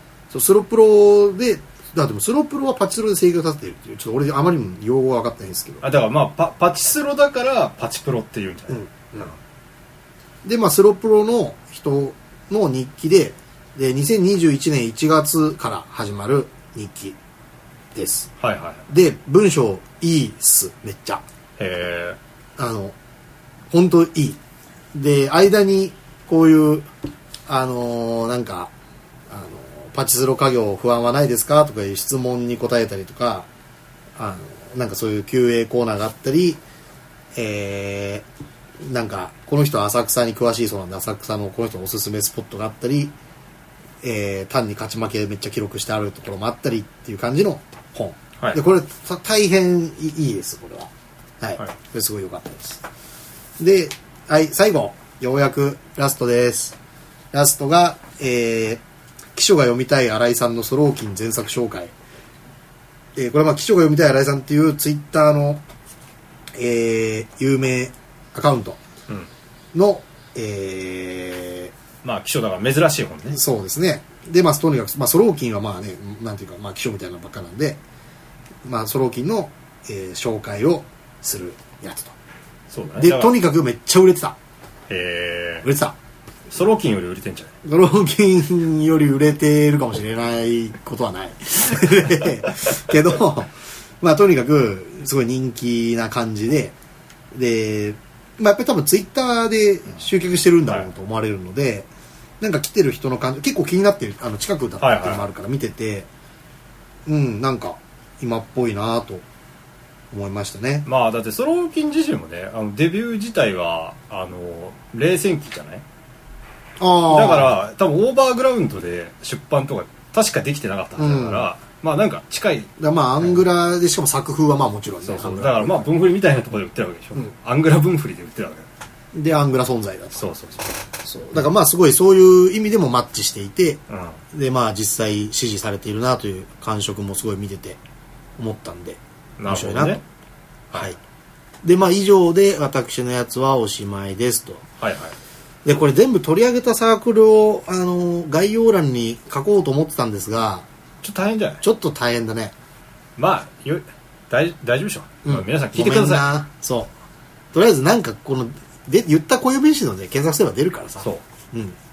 そうスロプロでだでもスロプロはパチスロで制御立ててるっていうちょっと俺あまりにも用語が分かってないんですけどあだからまあパパチスロだからパチプロっていうんじゃうない、ん、で、まあ、スロプロの人の日記でで2021年1月から始まる日記ですはいはいはいで文章いいっすめっちゃへあの本当いいで間にこういうあのーなんか、あのーパチスロ家業不安はないですかとかいう質問に答えたりとかあのなんかそういう QA コーナーがあったりえーなんかこの人は浅草に詳しいそうなんで浅草のこの人のおすすめスポットがあったり、えー単に勝ち負けめっちゃ記録してあるところもあったりっていう感じの本、はいでこれた大変いいいですこれははい、はいこれすごい良かったですで、はい、最後ようやくラストですラストが、えー、秘書が読みたい新井さんのソローキン前作紹介、えーこれはまあ、秘書が読みたい新井さんっていうツイッターの、えー有名アカウントえうんの、えまあ気象だから珍しい本ねーそうですね。で、まあ、とにかく、まあ、ソローキンはまあね、なんていうか、まあ、気象みたいなのばっかなんで、まあ、ソローキンの、えー紹介をするやつと。そうだねでだ、からとにかくめっちゃ売れてた。へえ売れてた。ソロ金より売れてんじゃないドローキンより売れてるかもしれないことはない。 けど、まあとにかく、すごい人気な感じで、で、まあやっぱり多分ツイッターで集客してるんだろうと思われるので、なんか来てる人の感じ、結構気になってる、あの近くだったっていうのもあるから見てて、うん、なんか今っぽいなと思いましたね。まあだってソロ金自身もねあのデビュー自体はあの冷戦期じゃないああ。だか、ら多分オーバーグラウンドで出版とか確かできてなかったはずだから、まあなんか近いだからまあアングラでしかも作風はまあもちろんね。そうそアンうグだラからまあ文振りみたいなところで売ってるわけでしょ、うんアングラ文振りで売ってるわけだで、アングラ存在だと。そうそうそそうだからまあすごいそういう意味でもマッチしていてううんでまあ実際支持されているなという感触もすごい見てて思ったんでな面るほ白いどなとねはいでまあ以上で私のやつはおしまいですとはいはいでこれ全部取り上げたサークルをあの概要欄に書こうと思ってたんですがちょっと大変じゃないちょっと大変だねまあよ大大丈夫でしょ、うまあ皆さん聞いてくだごめさなそうとりあえずなんかこので言った固有名詞ので検索すれば出るからいさそうう、ん、